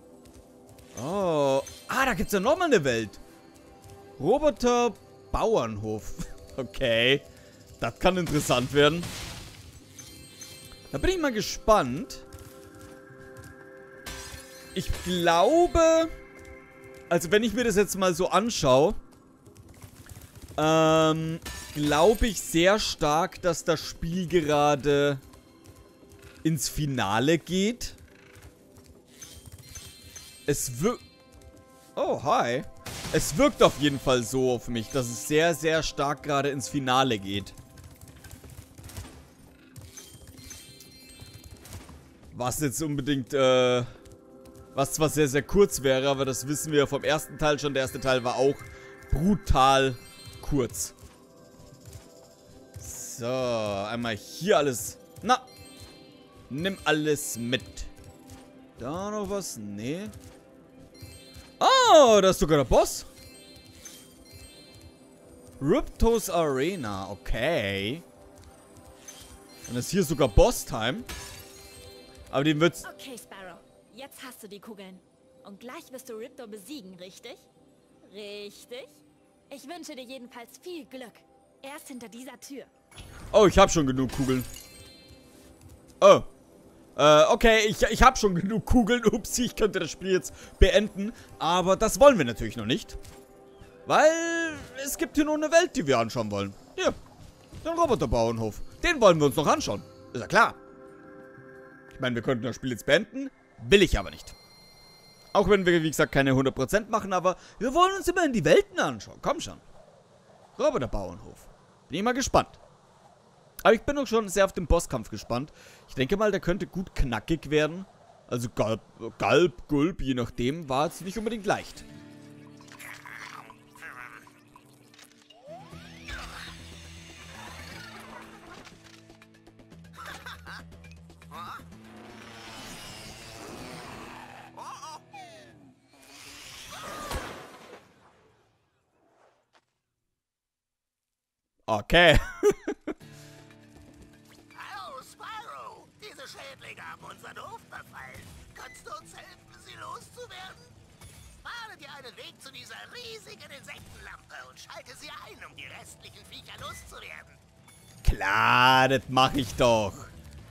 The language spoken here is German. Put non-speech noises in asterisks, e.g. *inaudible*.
Oh. Ah, da gibt es ja nochmal eine Welt. Roboter Bauernhof. *laughs* Okay. Das kann interessant werden. Da bin ich mal gespannt. Ich glaube... Also wenn ich mir das jetzt mal so anschaue... Ähm, glaube ich sehr stark, dass das Spiel gerade ins Finale geht. Es wird... Oh, hi. Es wirkt auf jeden Fall so auf mich, dass es sehr, sehr stark gerade ins Finale geht. Was jetzt unbedingt, äh... Was zwar sehr, sehr kurz wäre, aber das wissen wir vom ersten Teil schon. Der erste Teil war auch brutal kurz. So, einmal hier alles. Na, nimm alles mit. Da noch was? Nee. Oh, da ist sogar der Boss. Riptos Arena, okay. Und ist hier sogar Boss-Time. Aber den wird's... Okay, Sparrow. Jetzt hast du die Kugeln. Und gleich wirst du Riptor besiegen, richtig? Richtig? Ich wünsche dir jedenfalls viel Glück. Erst hinter dieser Tür. Oh, ich habe schon genug Kugeln. Oh. Äh, okay, ich, ich habe schon genug Kugeln. *laughs* Upsi, ich könnte das Spiel jetzt beenden. Aber das wollen wir natürlich noch nicht. Weil es gibt hier nur eine Welt, die wir anschauen wollen. Hier, den Roboterbauernhof. Den wollen wir uns noch anschauen. Ist ja klar. Ich meine, wir könnten das Spiel jetzt beenden. Will ich aber nicht. Auch wenn wir, wie gesagt, keine 100% machen, aber wir wollen uns immerhin die Welten anschauen. Komm schon. Roboterbauernhof. Bin ich mal gespannt. Aber ich bin auch schon sehr auf den Bosskampf gespannt. Ich denke mal, der könnte gut knackig werden. Also Galb, Galb, Gulp, je nachdem, war es nicht unbedingt leicht. Okay. *laughs* Schädlinge haben unseren Hof befallen. Kannst du uns helfen, sie loszuwerden? Bahne dir einen Weg zu dieser riesigen Insektenlampe und schalte sie ein, um die restlichen Viecher loszuwerden. Klar, das mache ich doch.